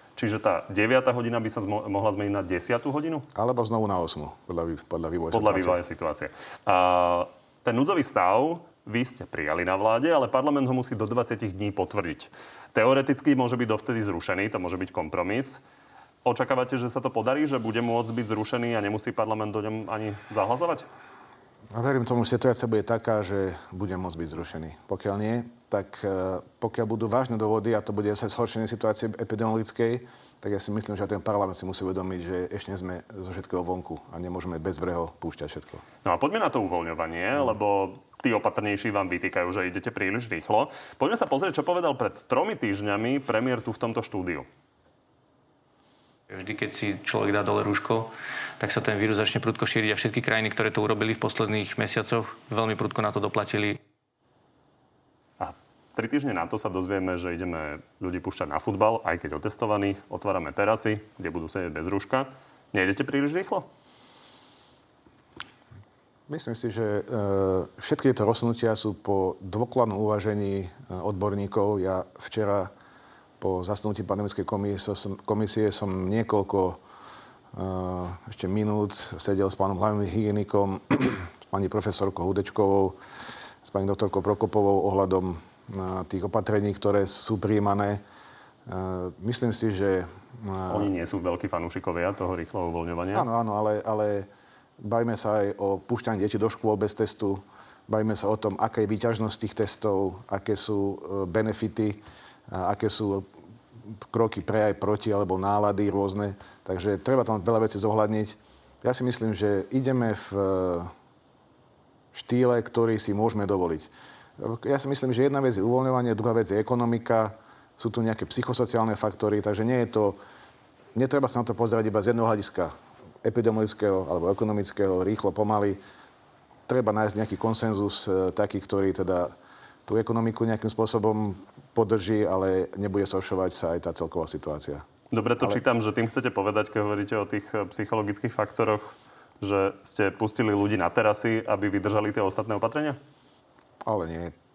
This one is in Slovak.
Čiže tá 9. hodina by sa zmo- mohla zmeniť na 10. hodinu? Alebo znovu na 8. Podľa, podľa vývoja podľa situácie. vývoja situácie. A, ten núdzový stav vy ste prijali na vláde, ale parlament ho musí do 20 dní potvrdiť. Teoreticky môže byť dovtedy zrušený, to môže byť kompromis. Očakávate, že sa to podarí, že bude môcť byť zrušený a nemusí parlament do ňom ani zahlasovať? A verím tomu, že situácia bude taká, že bude môcť byť zrušený. Pokiaľ nie, tak e, pokiaľ budú vážne dôvody a to bude zase zhoršenie situácie epidemiologickej, tak ja si myslím, že ten parlament si musí uvedomiť, že ešte sme zo všetkého vonku a nemôžeme bez breho púšťať všetko. No a poďme na to uvoľňovanie, mm. lebo tí opatrnejší vám vytýkajú, že idete príliš rýchlo. Poďme sa pozrieť, čo povedal pred tromi týždňami premiér tu v tomto štúdiu. Vždy, keď si človek dá dole rúško, tak sa ten vírus začne prudko šíriť a všetky krajiny, ktoré to urobili v posledných mesiacoch, veľmi prudko na to doplatili. A tri týždne na to sa dozvieme, že ideme ľudí púšťať na futbal, aj keď otestovaných. Otvárame terasy, kde budú sedieť bez rúška. Nejdete príliš rýchlo? Myslím si, že e, všetky tieto rozhodnutia sú po dôkladnom uvažení e, odborníkov. Ja včera po zasnutí pandemickej komisie som, komisie som niekoľko e, ešte minút sedel s pánom hlavným hygienikom, s pani profesorkou Hudečkovou, s pani doktorkou Prokopovou ohľadom tých opatrení, ktoré sú príjmané. Myslím si, že... Oni nie sú veľkí fanúšikovia toho rýchleho uvoľňovania? Áno, áno, ale, ale Bajme sa aj o púšťaní detí do škôl bez testu. Bajme sa o tom, aká je výťažnosť tých testov, aké sú benefity, aké sú kroky pre aj proti, alebo nálady rôzne. Takže treba tam veľa vecí zohľadniť. Ja si myslím, že ideme v e, štýle, ktorý si môžeme dovoliť. Ja si myslím, že jedna vec je uvoľňovanie, druhá vec je ekonomika, sú tu nejaké psychosociálne faktory, takže nie je to, netreba sa na to pozerať iba z jedného hľadiska epidemiologického alebo ekonomického, rýchlo, pomaly. Treba nájsť nejaký konsenzus e, taký, ktorý teda tú ekonomiku nejakým spôsobom podrží, ale nebude sošovať sa aj tá celková situácia. Dobre to ale... čítam, že tým chcete povedať, keď hovoríte o tých e, psychologických faktoroch, že ste pustili ľudí na terasy, aby vydržali tie ostatné opatrenia? Ale nie.